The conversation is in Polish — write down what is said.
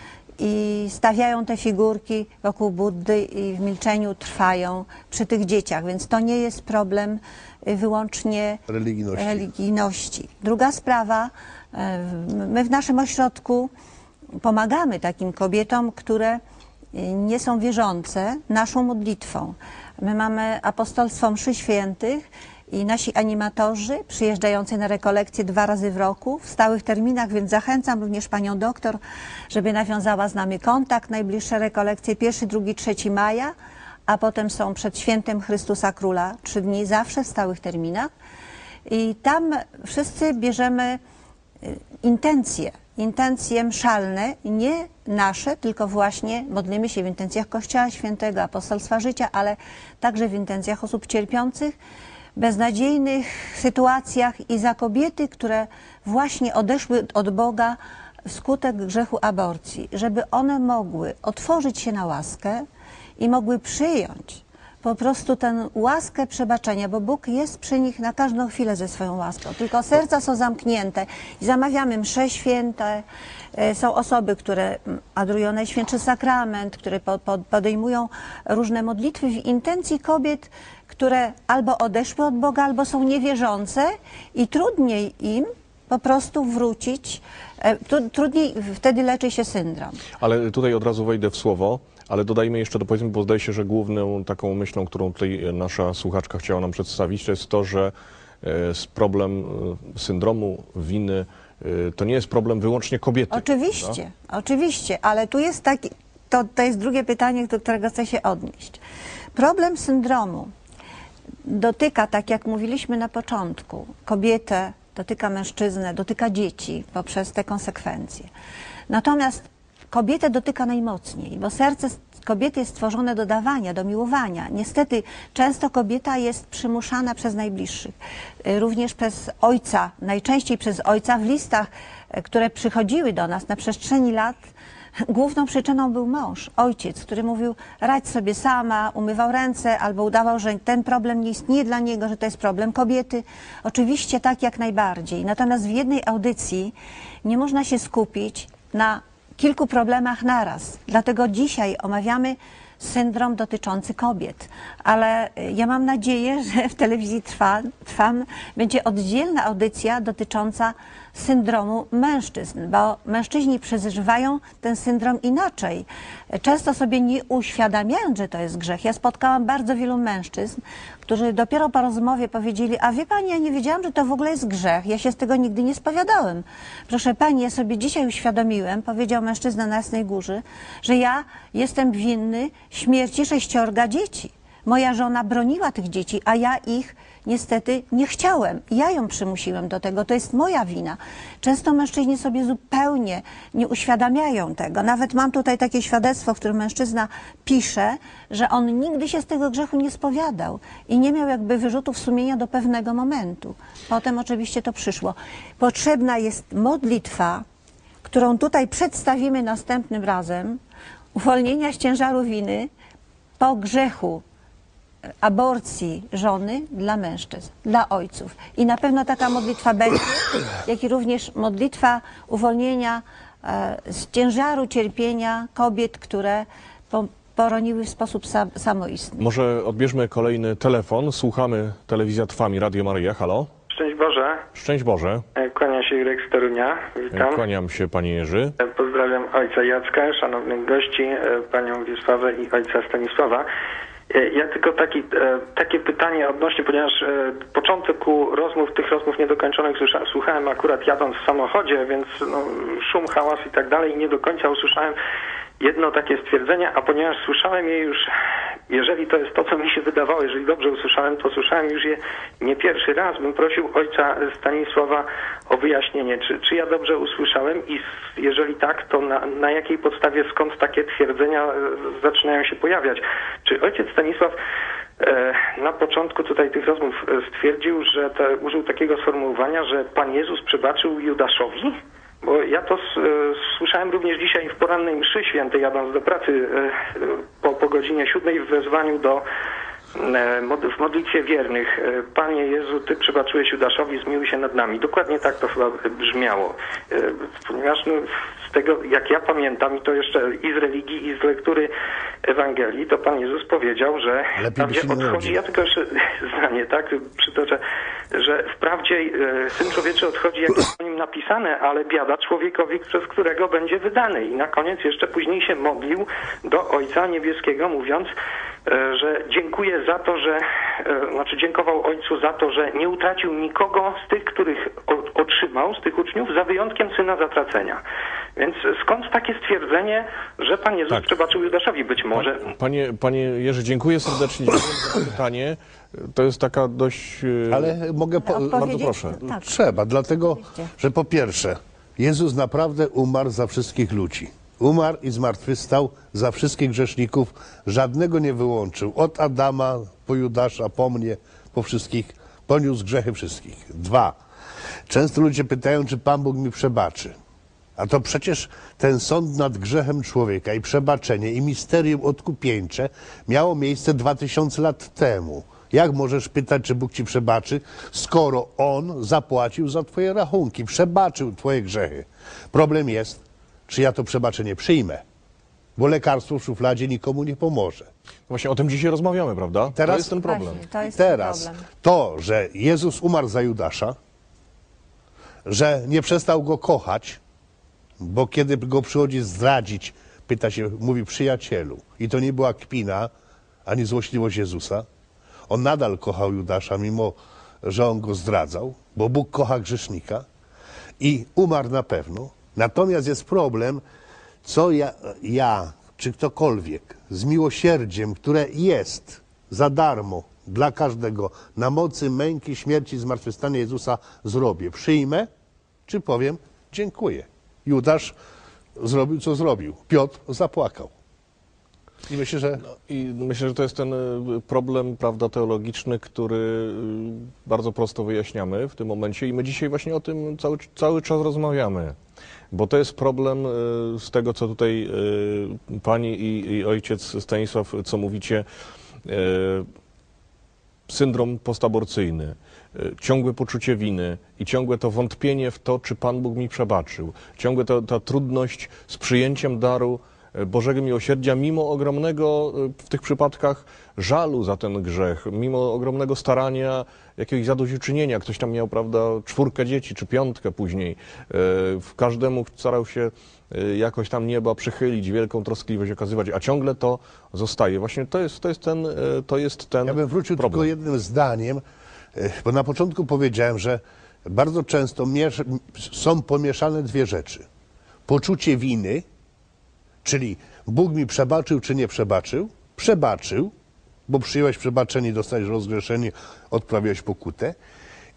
i stawiają te figurki wokół Buddy i w milczeniu trwają przy tych dzieciach, więc to nie jest problem y, wyłącznie Religijności. religijności. Druga sprawa, e, my w naszym ośrodku pomagamy takim kobietom, które y, nie są wierzące, naszą modlitwą. My mamy apostolstwo mszy świętych i nasi animatorzy przyjeżdżający na rekolekcje dwa razy w roku w stałych terminach, więc zachęcam również panią doktor, żeby nawiązała z nami kontakt. Najbliższe rekolekcje 1, 2, 3 maja, a potem są przed świętem Chrystusa Króla, trzy dni zawsze w stałych terminach. I tam wszyscy bierzemy y, intencje, intencje mszalne, nie nasze, tylko właśnie modlimy się w intencjach Kościoła Świętego, Apostolstwa Życia, ale także w intencjach osób cierpiących, beznadziejnych sytuacjach i za kobiety, które właśnie odeszły od Boga wskutek grzechu aborcji, żeby one mogły otworzyć się na łaskę i mogły przyjąć po prostu tę łaskę przebaczenia, bo Bóg jest przy nich na każdą chwilę ze swoją łaską. Tylko serca są zamknięte i zamawiamy msze święte. E, Są osoby, które adorują Najświętszy Sakrament, które po, po, podejmują różne modlitwy w intencji kobiet, które albo odeszły od Boga, albo są niewierzące i trudniej im po prostu wrócić, e, tru- trudniej wtedy leczy się syndrom. Ale tutaj od razu wejdę w słowo, ale dodajmy jeszcze, dopowiedzmy, bo zdaje się, że główną taką myślą, którą tutaj nasza słuchaczka chciała nam przedstawić, to jest to, że e, problem e, syndromu winy to nie jest problem wyłącznie kobiety. Oczywiście, oczywiście, ale tu jest taki, to, to jest drugie pytanie, do którego chcę się odnieść. Problem syndromu dotyka, tak jak mówiliśmy na początku, kobietę, dotyka mężczyznę, dotyka dzieci poprzez te konsekwencje. Natomiast kobietę dotyka najmocniej, bo serce kobiety jest stworzone do dawania, do miłowania. Niestety często kobieta jest przymuszana przez najbliższych, y, również przez ojca, najczęściej przez ojca w listach, y, które przychodziły do nas na przestrzeni lat. Główną przyczyną był mąż, ojciec, który mówił radź sobie sama, umywał ręce albo udawał, że ten problem nie istnieje dla niego, że to jest problem kobiety. Oczywiście tak jak najbardziej. Natomiast w jednej audycji nie można się skupić na kilku problemach naraz. Dlatego dzisiaj omawiamy syndrom dotyczący kobiet. Ale ja mam nadzieję, że w telewizji Trwa, Trwam będzie oddzielna audycja dotycząca syndromu mężczyzn, bo mężczyźni przeżywają ten syndrom inaczej. Często sobie nie uświadamiając, że to jest grzech. Ja spotkałam bardzo wielu mężczyzn, którzy dopiero po rozmowie powiedzieli, a wie pani, ja nie wiedziałam, że to w ogóle jest grzech. Ja się z tego nigdy nie spowiadałem. Proszę pani, ja sobie dzisiaj uświadomiłem, powiedział mężczyzna na Jasnej Górze, że ja jestem winny śmierci sześciorga dzieci. Moja żona broniła tych dzieci, a ja ich niestety nie chciałem. Ja ją przymusiłem do tego. To jest moja wina. Często mężczyźni sobie zupełnie nie uświadamiają tego. Nawet mam tutaj takie świadectwo, w którym mężczyzna pisze, że on nigdy się z tego grzechu nie spowiadał i nie miał jakby wyrzutów sumienia do pewnego momentu. Potem oczywiście to przyszło. Potrzebna jest modlitwa, którą tutaj przedstawimy następnym razem, uwolnienia z ciężaru winy po grzechu aborcji żony dla mężczyzn, dla ojców. I na pewno taka modlitwa będzie, jak i również modlitwa uwolnienia e, z ciężaru cierpienia kobiet, które po, poroniły w sposób sam, samoistny. Może odbierzmy kolejny telefon. Słuchamy Telewizja Trwami, Radio Maryja. Halo? Szczęść Boże, Szczęść Boże. E, kłania się Jurek z Torunia, witam. Kłaniam się, panie Jerzy. E, Pozdrawiam ojca Jacka, szanownych gości, e, panią Wiesławę i ojca Stanisława. E, Ja tylko taki, e, takie pytanie odnośnie, ponieważ e, początku rozmów, tych rozmów niedokończonych słuchałem akurat jadąc w samochodzie, więc no, szum, hałas i tak dalej i nie do końca usłyszałem jedno takie stwierdzenie, a ponieważ słyszałem je już, jeżeli to jest to, co mi się wydawało, jeżeli dobrze usłyszałem, to słyszałem już je nie pierwszy raz, bym prosił ojca Stanisława o wyjaśnienie, czy, czy ja dobrze usłyszałem i jeżeli tak, to na, na jakiej podstawie, skąd takie twierdzenia e, zaczynają się pojawiać. Czy ojciec Stanisław e, na początku tutaj tych rozmów e, stwierdził, że te, użył takiego sformułowania, że Pan Jezus przebaczył Judaszowi? Bo ja to e, słyszałem również dzisiaj w porannej mszy świętej, jadąc do pracy e, po, po godzinie siódmej w wezwaniu do, e, w modlitwie wiernych Panie Jezu, Ty przebaczyłeś Judaszowi, zmiłuj się nad nami. Dokładnie tak to chyba brzmiało. Ponieważ no, z tego, jak ja pamiętam, i to jeszcze i z religii, i z lektury Ewangelii, to Pan Jezus powiedział, że Lepiej tam, gdzie odchodzi, ja tylko jeszcze zdanie, tak, przytoczę, że wprawdzie e, Syn Człowieczy odchodzi, jak jest o nim napisane, ale biada człowiekowi, przez którego będzie wydany. I na koniec jeszcze później się modlił do Ojca Niebieskiego, mówiąc, e, że dziękuję za to, że, e, znaczy dziękował Ojcu za to, że nie utracił nikogo z tych, których otrzymał, z tych uczniów, za wyjątkiem Syna Zatracenia. Więc skąd takie stwierdzenie, że Pan Jezus Tak. przebaczył Judaszowi być może? Panie, panie Jerzy, dziękuję serdecznie za pytanie. To jest taka dość... e, Ale mogę po, Odpowiedzieć? proszę. Tak. Trzeba, dlatego, że po pierwsze, Jezus naprawdę umarł za wszystkich ludzi. Umarł i zmartwychwstał za wszystkich grzeszników, żadnego nie wyłączył. Od Adama po Judasza, po mnie, po wszystkich, poniósł grzechy wszystkich. Dwa, często ludzie pytają, czy Pan Bóg mi przebaczy. A to przecież ten sąd nad grzechem człowieka i przebaczenie i misterium odkupieńcze miało miejsce 2000 lat temu. Jak możesz pytać, czy Bóg ci przebaczy, skoro On zapłacił za twoje rachunki, przebaczył twoje grzechy? Problem jest, czy ja to przebaczenie przyjmę, bo lekarstwo w szufladzie nikomu nie pomoże. Właśnie o tym dzisiaj rozmawiamy, prawda? Teraz- to jest ten problem. Właśnie, to jest Teraz problem. to, że Jezus umarł za Judasza, że nie przestał go kochać, bo kiedy go przychodzi zdradzić, pyta się, mówi przyjacielu. I to nie była kpina, ani złośliwość Jezusa. On nadal kochał Judasza, mimo że on go zdradzał, bo Bóg kocha grzesznika i umarł na pewno. Natomiast jest problem, co ja, ja czy ktokolwiek z miłosierdziem, które jest za darmo dla każdego, na mocy męki, śmierci zmartwychwstania Jezusa zrobię. Przyjmę, czy powiem dziękuję. Judasz zrobił, co zrobił. Piotr zapłakał. I myślę, że I myślę, że to jest ten e, problem, prawda, teologiczny, który e, bardzo prosto wyjaśniamy w tym momencie i my dzisiaj właśnie o tym cały, cały czas rozmawiamy. Bo to jest problem e, z tego, co tutaj pani i, i ojciec Stanisław, co mówicie, syndrom postaborcyjny, y, ciągłe poczucie winy i ciągłe to wątpienie w to, czy Pan Bóg mi przebaczył, ciągłe to, ta trudność z przyjęciem daru y, Bożego Miłosierdzia, mimo ogromnego y, w tych przypadkach żalu za ten grzech, mimo ogromnego starania, jakiegoś zadośćuczynienia. Ktoś tam miał, prawda, czwórkę dzieci, czy piątkę później. W każdemu starał się jakoś tam nieba przychylić, wielką troskliwość okazywać, a ciągle to zostaje. Właśnie to jest, to jest ten, y, to jest ten Ja bym wrócił problem. tylko jednym zdaniem, e, bo na początku powiedziałem, że bardzo często są pomieszane dwie rzeczy. Poczucie winy, czyli Bóg mi przebaczył czy nie przebaczył. Przebaczył, bo przyjąłeś przebaczenie, dostałeś rozgrzeszenie, odprawiłeś pokutę,